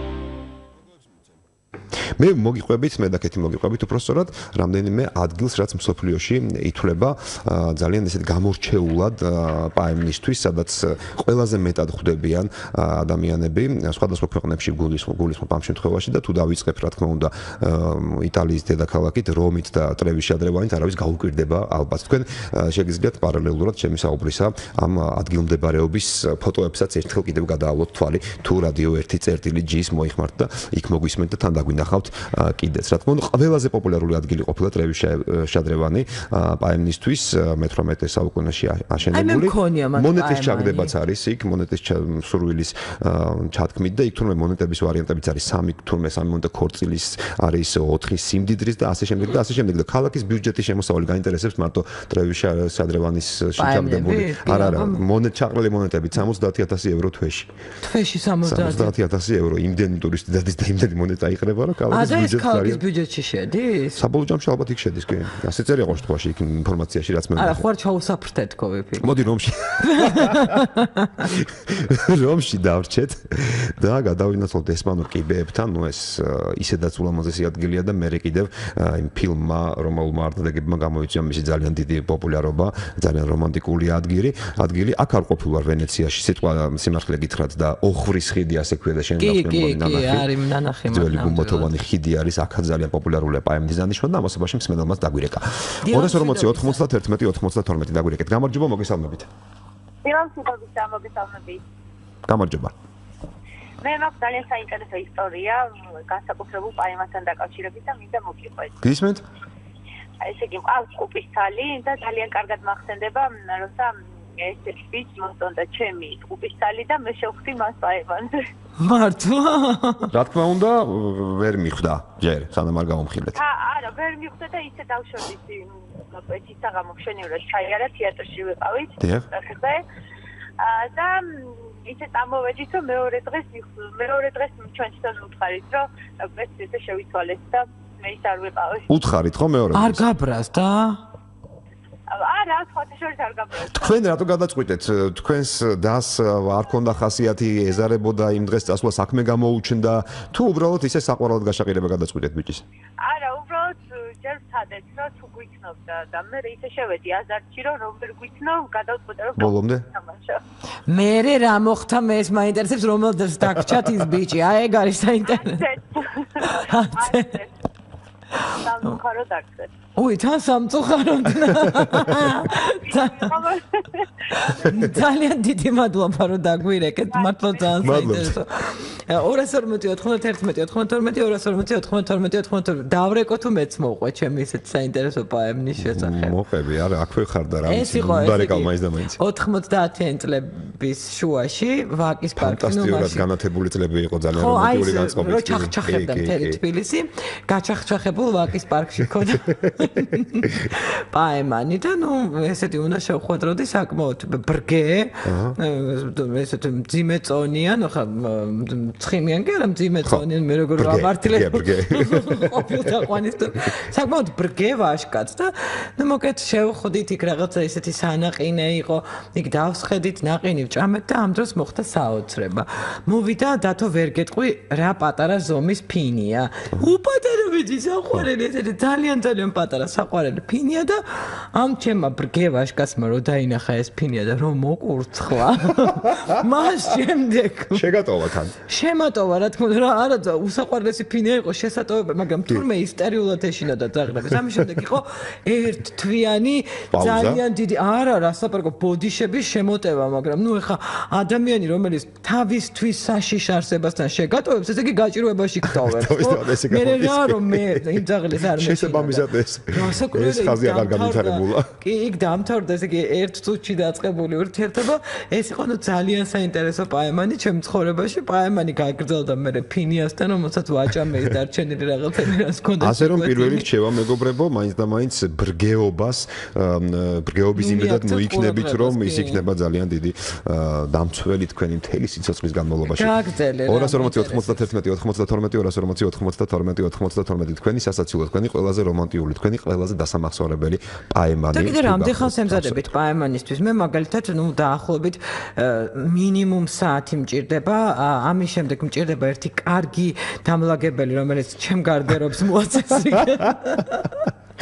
მე მოგიყვებით, მე დაკეთი მოგიყვებით უფრო სწორად რამდენიმე ადგილს, რაც მსოფლიოში ითვლება ძალიან ესეთ გამორჩეულად პაემნისთვის, სადაც ყველაზე მეტად ხვდებიან ადამიანები სხვადასხვა ქვეყნებში გულისხმობ ამ შემთხვევაში და თუ დავიწყებ, რა თქმა უნდა, იტალიის დედაქალაქით, რომით და ტრევის შადრევანით არავის გაუკვირდება ალბათ. თქვენ შეგიძლიათ პარალელურად ჩემი საუბრისა ამ ადგილმდებარეობის ფოტოებსაც ერთხელ კიდევ გადაავლოთ თვალი თუ რადიო 1 წერტილი G-ს მოიხმართ და იქ მოგვისმენთ და თან დაგვინახავთ ვიმეორებთ კიდეც. რა თქმა უნდა, ყველაზე პოპულარული ადგილი ყოფილა ტრევი შადრევანი პაემნისთვის მე-18 საუკუნეში აშენებული. მონეტის ჩაგდებაც არის იქ, მონეტის სურვილის ჩათქმით და იქ თურმე მონეტების ვარიანტებიც არის სამი თურმე სამი მონეტა ქორწილის არის 4 სიმდიდრის და ასე შემდეგ და ასე შემდეგ და ქალაქის ბიუჯეტის შემოსავალი გაინტერესებს მარტო ტრევი შადრევანის ჩაგდებული. არა არა, მონეტ ჩაყრილი მონეტები 70000 ევრო თვეში. თვეში 70000 70000 ევრო იმდენი ტურისტი დადის და იმდენი მონეტა იყრება, რომ ბიუჯეტის ბიუჯეტი. ქალაქის ბიუჯეტში შედის? საბოლოოში ალბათ იქ შედის, კი. ასე წერია ყოველ შემთხვევაში იქ ინფორმაციაში, რაც მე მგონია. არა, ხო არ ჩაუსაფრთე თქო ვიფი. მოდი რომში. რომში დავრჩეთ და გადავინაცვლოთ ესპანურ კიბეებთან, ნუ ეს ისედაც ულამაზესი ადგილია და მე კიდევ იმ ფილმმა, რომელმა არდაგებმა გამოიწვია მისი ძალიან დიდი პოპულარობა, ძალიან რომანტიკული ადგილი, ადგილი. აქ არ ყოფილა ვენეციაში სიტყვა სიმართლე გითხრათ და ოხვრის ხიდი ასე ქვია და შენ გახსენებოდი ნანახი. კი, კი, არის ნანახი. ძველი გუმბათოვანი ხიდი არის აქაც ძალიან პოპულარულია პაემნის დანიშნვა და ამასობაში მსმენელმაც დაგვირეკა 240 91 92 დაგვირეკეთ გამარჯობა მოგესალმებით მოგესალმებით მოგესალმებით გამარჯობა მე მაქვს ძალიან საინტერესო ისტორია განსაკუთრებულ პაემასთან დაკავშირებით და მინდა მოგიყვეთ გისმენთ ესე იგი ყავს კუპის თალი და ძალიან კარგად მახსენდება როცა ეს სპიც მოსონდა ჩემი კუპის თალი და მე შევხვდი მას პაემანზე მართლა? რა თქმა უნდა, ვერ მიხვდა ჯერ, სანამ არ გამომხილეთ. არა, ვერ მიხვდა და ისე დავშორდი მოკეთი საღამოშენივრად ჩაიარა თეატრში ვიყავით. დიახ. და ისე წამოვედი, რომ მეორე დღეს მეორე დღეს ჩვენ თვითონ უთხარით, რომ ეს ისე შევიცვალეთ და მე ის არ ვიყავი. უთხარით ხო მეორე დღეს? არ გაბრას არა, ფოტოშოპში არ გაბრალ. თქვენ რატო გადაწყვიტეთ? თქვენს დას არ ქონდა ხასიათი ეზარებოდა იმ დღეს წასვლა საქმე გამოუჩნდა, თუ უბრალოდ ისე საყვარლად გაშაყირება გადაწყვიტეთ ბიჭის? არა, უბრალოდ ჯერ ვცადეთ, რომ თუ გვიქნობდა და მე ისე შევედი აზარტში, რომ რომელ გვიქნო, გადავწყვიტე რომ ბოლომდე. მე რა მოხდა მე ეს მაინტერესებს რომელ დას დაგჭათ ის ბიჭი? აი ეგ არის საინტერესო. სამწუხარო დაგწეთ. Ой, თან სამწუხაროდ. ძალიან დიდი მადლობა რომ დაგვირეკეთ, მართლა ძალიან საინტერესო. 240-91-92-92 დავრეკო თუ მეც მოყვე ჩემი ისეთ საინტერესო პაემნის შესახებ. მოყვები, არა, აქვე ხარ და რა ვიცი, დარეკავ მაინც და მაინც. 90-იან წლების შუაში ვაკის პარკში მაშინ განათებული წლები იყო ძალიან რომანტიკული განწყობილი. რო ჩახჩახებდა მთელი თბილისი, გაჩახჩახებულ ვაკის პარკში ქონდა. პაემანი და ნუ ესეთი უნდა შევხვედროდი საკმაოდ ბრგე. ესეთი მძიმე წონიან, ხო ცხიმიან კი არა მძიმე წონიან, მე როგორ ვამართლებ. ყოფილთა ყვანის და საკმაოდ ბრგე ვაშკაც და ნუ მოკეთ შევხვდით იქ რაღაცა ესეთი სანაყინე იყო. იქ დავსხედით ნაყინი ვჭამეთ და ამ დროს მოხდა საოცრება. მოვიდა დათო ვერ გეტყვი რა პატარა ზომის ფინია. უპატარო ბიჭი საყვარელი ესეთი ძალიან ძალიან პატარა საყვარელი ფინია და ამ ჩემმა ბრგევაშკაცმა რო დაინახა ეს ფინია და რომ მოკურცხლა. მას შემდეგ შეგატოვა თან. შემატოვა რა თქმა უნდა რა არა უსაყვარლესი ფინია იყო შესატოვება მაგრამ თურმე ისტერიულად ეშინოდა ძაღლები. ამის შემდეგ იყო ერთ თვიანი ძალიან დიდი არა რა საპარკო ბოდიშების შემოტევა მაგრამ ნუ ეხა ადამიანი რომელიც თავისთვის საშიშ არსებასთან შეგატოვებს ესე იგი გაჭიროებაში გტოვებს მე რა რომ მე იმ ძაღლებს არ მეშინდა. შესაბამისად ეს ეს ხაზი აღარ განვითარებულა. კი, იქ დამთავრდა ესე იგი ერთ წუთში დაწყებული ურთიერთობა. ეს იყო ნუ ძალიან საინტერესო პაემანი ჩემ ცხოვრებაში. პაემანი გაგრძელდა მე ფინიასთან, რომელსაც ვაჭამე დარჩენილი რაღაცები რას ქონდა. ასე რომ პირველი რჩევა მეგობრებო, მაინც და მაინც ბრგეობას, ბრგეობის იმედად მოიქნებით, რომ ის იქნება ძალიან დიდი დამცველი თქვენი მთელი სიცოცხლის განმავლობაში. 240 91 92 240 92 92 თქვენი სასაცილო თქვენი ყველაზე რომანტიული თქვენი ყველაზე დასამახსოვრებელი პაემანი. და კიდე რამდენიხანს ემზადებით პაემანისთვის? მე მაგალითად, ნუ დაახლოებით მინიმუმ საათი მჭირდება, ამის შემდეგ მჭირდება ერთი კარგი დამლაგებელი, რომელიც ჩემ გარდერობს მოაწესრიგე.